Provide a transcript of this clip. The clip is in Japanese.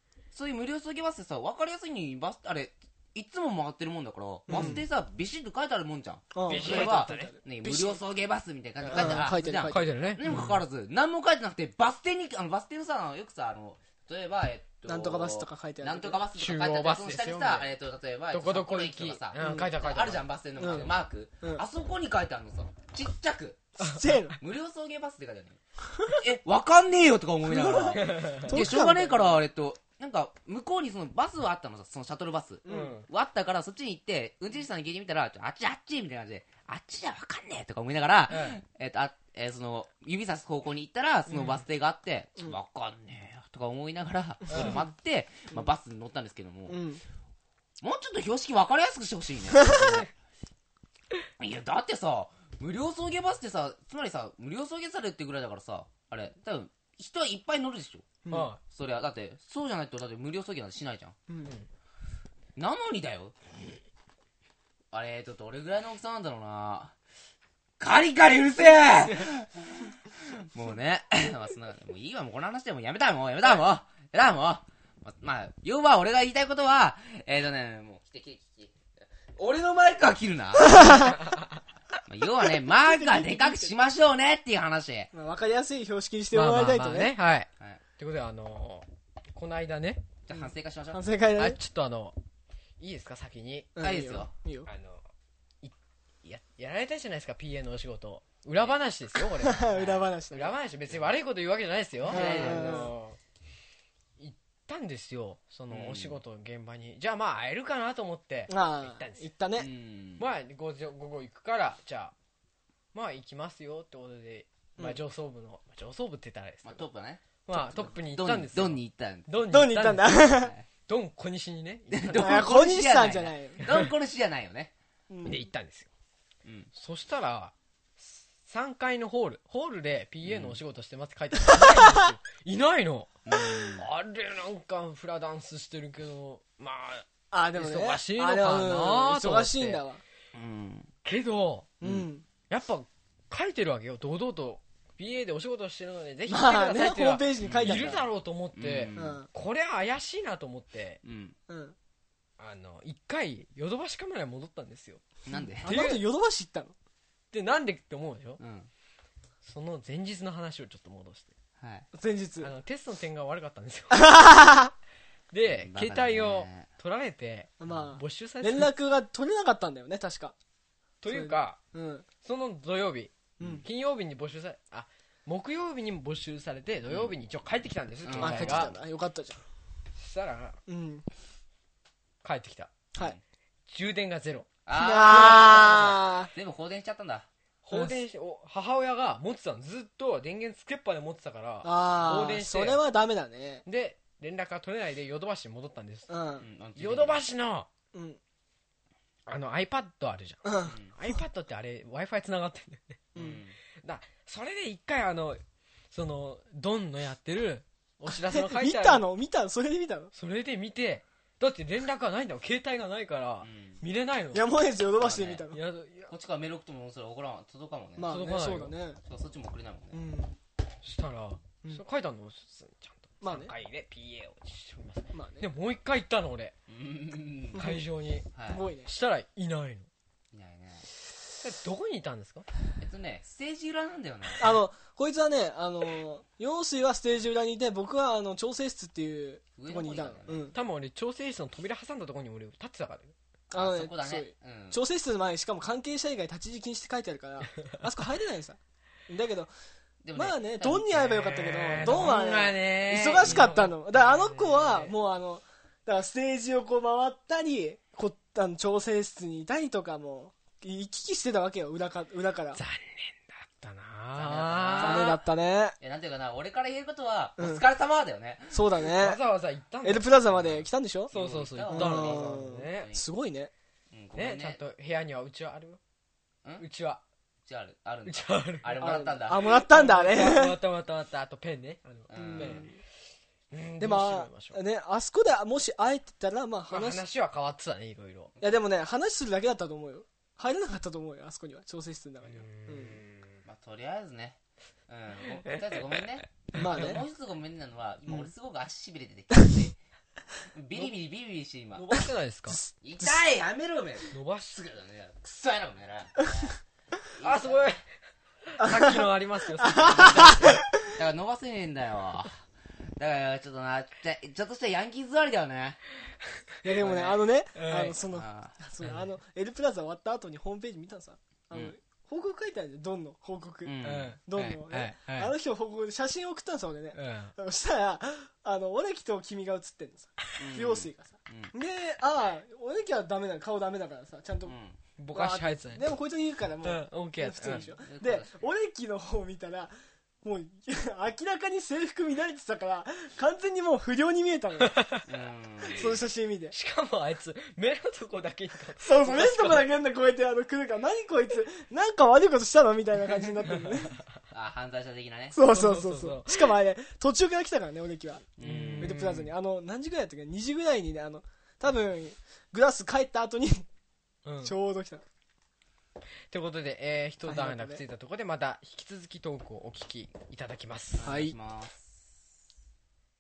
そういう無料送迎バスってさ、わかりやすいようにバス、あれ、いつも回ってるもんだから、バス停さ、ビシッと書いてあるもんじゃん。うんビそシれッとは書いてあっ、ね、無ビシッ料送迎バスみたいな感じで書いてあうるんあ書いてるじゃん書いて書いてるねにもかかわらず、何も書いてなくて、バス停に、あの、バス停のさ、よくさ、あの、例えば、えっと、なんとかバスとか書いてあるなんとかバスとか書いてあ中央るバそスのです下よにさ、えっと、例えば、どこどこ行札き、う幌ん、と書いかてあさ、る書いてあるあるじゃん、バス停のうんマークう。んあそこに書いてあるのさ、ちっちゃく、ちっちゃ いの。無料送迎バスって書いてあるのよ。え、わかんねえよとか思いながら。で、しょうがねえから、えっと、なんか、向こうにそのバスはあったのさ、そのシャトルバス。うんうんあったからそっちに行って運転手さんに聞いてみたらちょあっちあっちみたいな感じであっちじゃわかんねえとか思いながら、えっとあえーその指さす方向に行ったらそのバス停があってうんわ、かんねえよとか思いながら、それ待って、まあ、バスに乗ったんですけども、うん。もうちょっと標識分かりやすくしてほしいねいやだってさ無料送迎バスってさつまりさ無料送迎されるってぐらいだからさあれ多分人はいっぱい乗るでしょうんあそれはだってそうじゃないとだって無料送迎なんてしないじゃんうん。なのにだよ。あれ、えっと、どれぐらいの大きさなんだろうな。カリカリうるせえもうね、 まあそんな、もういいわ、もうこの話でもうやめたもうやめたもうやめたもうまあまあ、要は俺が言いたいことは、えっ、とね、もう、来て来て来て。俺のマイクは切る な。まあ要はね、マークはでかくしましょうねっていう話。まあわかりやすい標識にしてまあもまあらいたいまとあね。ねはいはいということであのーこの間ねじゃあ反省化しましょう反。省会だあね。ちょっとあのいいですか先にうんあいいですよ。いいよ。 あのいややられたじゃないですか PA のお仕事裏話です よこれ裏話だね裏話別に悪いこと言うわけじゃないですようんあの行ったんですよそのお仕事の現場にじゃあまあ会えるかなと思って行あっあたんです、よ行ったうね。ん。まあ午前午後行くからじゃあまあ行きますよってことで、まうあ、ん上層部の、まあ上層部って言ったらあれですまけあ、どトップだね。まあトップに行ったんですよドンに行ったんドンどうに行ったんだですよドン小西にね行ったんでドンあ小西さんじゃないよ。ドンコルシじゃないよね。うんで行ったんですようん。そしたら3階のホールホールで PA のお仕事してますって書いてある、いないんですよいないのあれなんかフラダンスしてるけどまあああ、でもね。忙しいのかなあでもうんと思って忙しいんだわ。うん。けどうん。やっぱ書いてるわけよ堂々と PA でお仕事してるのでぜひ来てくまあださいね、っホていうのームはページに書いてあいるるかだろうと思って、うんら。うんこれは怪しいなと思ってうん。うん。あの一回ヨドバシカメラに戻ったんですよなんであの後ヨドバシ行ったのでなんでって思うでしょうん。その前日の話をちょっと戻してはい。前日あ。のテストの点が悪かったんですよでバカだね携帯を取られてま没収さあ、れて連絡が取れなかったんだよね、確か。というかうん。その土曜日、うん金曜日に募集されあ木曜日にも募集されて土曜日に一応帰ってきたんです、うん状あ、態帰ってきがたんだ。よかったじそしたらゃん。うん。帰ってきたはい。充電がゼロああー。全部放電しちゃったんだ。放電しお母親が持ってたのずっと電源つけっぱで持ってたからあ放電ー、してそれはダメだね。で連絡が取れないでヨドバシに戻ったんですうん。う。うんんヨドバシのうん。あの iPad あるじう。うんゃん iPad ってあれ w i f i つながってるんだよねううんん。 だそれで一回あのそのドンのやってるお知らせの書い見てあるたの見たのそれで見たのそれで見てだって連絡がないんだもん携帯がないからうん見れないの山根ヨドバシで見たのいやいやこっちからメール送ってもそれ送らん。届かんもんね。まあ届かね、ないそうよだね。そうそっちも送れないもんね。うん。したら、うんそれ書いてあるの普通にちゃんと、まあね3回で PA をしておりますまあでね。もう一回行ったの俺うん会場にはすい。ごいね。したらいないのでいないね。どこにいたんですかえっとね、ステージ裏なんだよね。あの、こいつはね、あの、陽水はステージ裏にいて、僕はあの、調整室っていうとこにいたの。上の方にうん。多分俺調整室の扉挟んだところに俺立ってたからねあのねそこだそねう。うん。調整室の前にしかも関係者以外立ち入り禁止って書いてあるから、あそこ入れないんさ。だけど、でもねまあね、ドンに会えばよかったけどえー、ドンはドンはねね、忙しかったの。だからあの子はえ、ーもうあの、だからステージをこう回ったり、こあの調整室にいたりとかも、行き来してたわけよ、裏か裏から。残念だった残ダなメだったね。え、なんていうかな、俺から言えることは、おうん疲れ様だよね。そうだぁわね。ざわざ行ったんだエルプラザまで来たんでしょそうそうそううん行ったのうんわざわざねすごいね。うん、ごめねんちゃんね。と部屋にはうちはあるよんうちはうちある、あるんうだ。ちはあるあれもらったんだ。あ、もらったんだ、あもれ。らったもらったもらったあとペンねあうのんペンうんでどうしてもみましょ、うね、あそこでもし会えてたら、まあまあ話、い話は変わってたねいろいろやでもね、話するだけだったと思うよ。入らなかったと思うよ、あそこには。調整室の中には。まあ、とりあえずね。うん。とりあえずごめんね。うんまあでももうね。一つごめんねなのは、今うん俺すごく足しびれててきて、ビリビリビリビリして今。伸ばしてないです か痛いやめろおめえ伸ばすすぐだね。くそやなおめえら。あすごい さっきのありますよさっきだから伸ばせねえんだよ。だからちょっとな、ちょちょっとしたヤンキー座りだよね。いやでもね、あのね、うんあの、その、あそうあの、エルプラザ終わった後にホームページ見たのさ。あのうん、報告書いてあるじゃん、ドンの報告う。。うんんどんどんね、はいあはいの人報告で写真送ったんさ俺ね、うんそしたらあの俺木と君が写ってんのさ不用水がさ、でああ俺木はダメなの顔ダメだからさちゃんと、うん。ぼかし入ってないでもこいつに言うからもうう、ん OK や普通でしょ、うんで俺木の方見たらもう 明らかに制服乱れてたから完全にもう不良に見えたのよ うん その写真見てしかもあいつ目のとこだけに立ってそうそう目のとこだけなんだこうやってあの来るから何こいつなんか悪いことしたのみたいな感じになってる のねあ、犯罪者的なね。そうそうそそううそうそそうしかもあれ途中から来たからね俺木はううんウェん。ルプラザに、あの、何時ぐらいだったっけ ?2 時ぐらいにね、あの、多分、グラス帰った後に、うんちょうど来た。ということで、えー、一大段変だ落ねついたところでまた引き続きトークをお聞きいただきます、お願します。